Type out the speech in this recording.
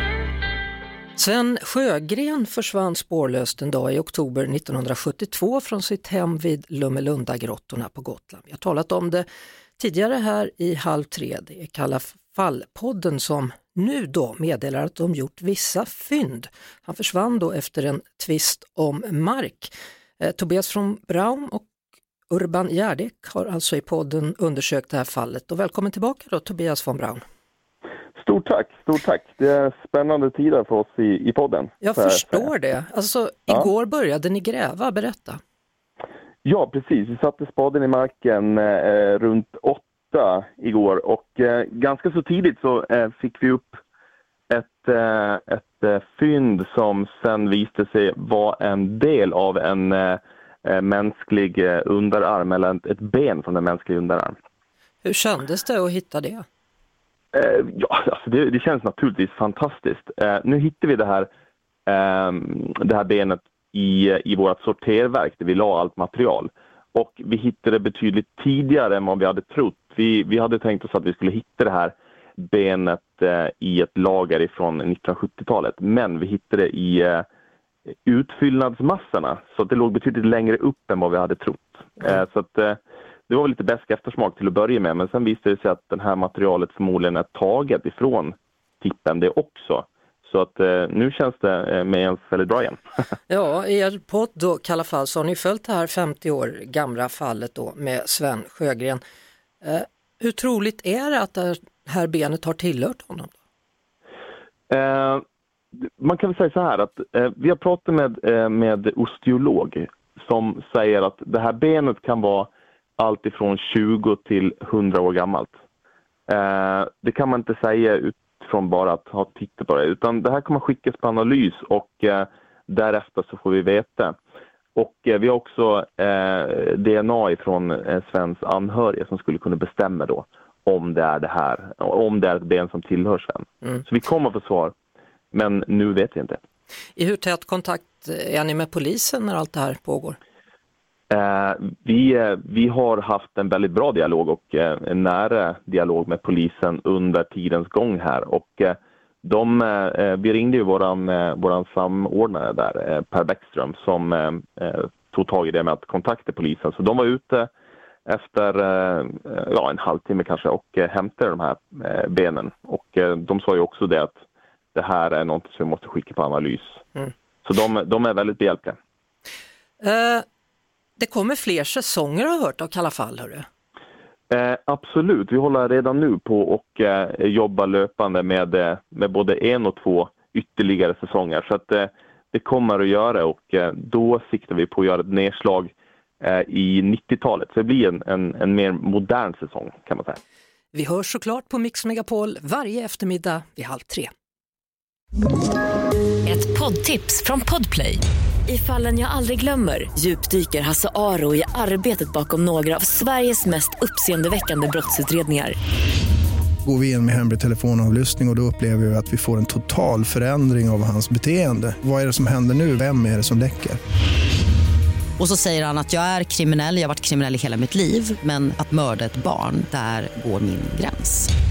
Sven Sjögren försvann spårlöst en dag i oktober 1972 från sitt hem vid Lummelundagrottorna på Gotland. Vi har talat om det tidigare här i Halv tre, det är Kalla fall-podden som nu då meddelar att de gjort vissa fynd. Han försvann då efter en tvist om mark. Eh, Tobias från Braum och Urban Gärdek har alltså i podden undersökt det här fallet. Och välkommen tillbaka då Tobias von Braun. Stort tack, stort tack. Det är spännande tider för oss i, i podden. Jag Så förstår det. Alltså, Ja. igår började ni gräva, berätta. Ja, precis. Vi satte spaden i marken eh, runt åtta igår och eh, ganska så tidigt så eh, fick vi upp ett, eh, ett eh, fynd som sen visade sig vara en del av en eh, mänsklig eh, underarm eller ett, ben från en mänsklig underarm. Hur kändes det att hitta det? Eh, ja, alltså det, det känns naturligtvis fantastiskt. Eh, nu hittar vi det här, ehm, det här benet i, i vårt sorterverk där vi la allt material. Och vi hittade det betydligt tidigare än vad vi hade trott. Vi, vi hade tänkt oss att vi skulle hitta det här benet eh, i ett lager ifrån 1970-talet. Men vi hittade det i eh, utfyllnadsmassorna. Så att det låg betydligt längre upp än vad vi hade trott. Eh, så att, eh, det var väl lite besk eftersmak till att börja med, men sen visade det sig att det här materialet förmodligen är taget ifrån tippen det också. Så att eh, nu känns det eh, med ens väldigt bra igen. Ja, i er podd då, Kalla fall, så har ni följt det här 50 år gamla fallet då med Sven Sjögren. Eh, hur troligt är det att det här benet har tillhört honom? Man kan väl säga så här att eh, vi har pratat med, eh, med osteolog som säger att det här benet kan vara allt ifrån 20 till 100 år gammalt. Eh, det kan man inte säga utifrån bara att ha tittat på det utan det här kommer skickas på analys och eh, därefter så får vi veta. Och eh, vi har också eh, DNA ifrån eh, Svens anhöriga som skulle kunna bestämma då om det är det här, om det är ett ben som tillhör Sven. Mm. Så vi kommer få svar, men nu vet vi inte. I hur tät kontakt är ni med polisen när allt det här pågår? Eh, vi, eh, vi har haft en väldigt bra dialog och eh, en nära dialog med polisen under tidens gång här. Och, de, vi ringde ju våran, våran samordnare där, Per Bäckström, som tog tag i det med att kontakta polisen. Så de var ute efter ja, en halvtimme kanske och hämtade de här benen. Och de sa ju också det att det här är något som vi måste skicka på analys. Mm. Så de, de är väldigt behjälpliga. Eh, det kommer fler säsonger har jag hört av Kalla fall. Hörru. Eh, absolut, vi håller redan nu på och eh, jobbar löpande med, eh, med både en och två ytterligare säsonger. Så att, eh, det kommer att göra och eh, då siktar vi på att göra ett nedslag eh, i 90-talet. Så det blir en, en, en mer modern säsong kan man säga. Vi hörs såklart på Mix Megapol varje eftermiddag vid halv tre. Ett poddtips från Podplay. I fallen jag aldrig glömmer djupdyker Hasse Aro i arbetet bakom några av Sveriges mest uppseendeväckande brottsutredningar. Går vi in med hemlig telefonavlyssning och, och då upplever vi att vi får en total förändring av hans beteende. Vad är det som händer nu? Vem är det som läcker? Och så säger han att jag är kriminell, jag har varit kriminell i hela mitt liv men att mörda ett barn, där går min gräns.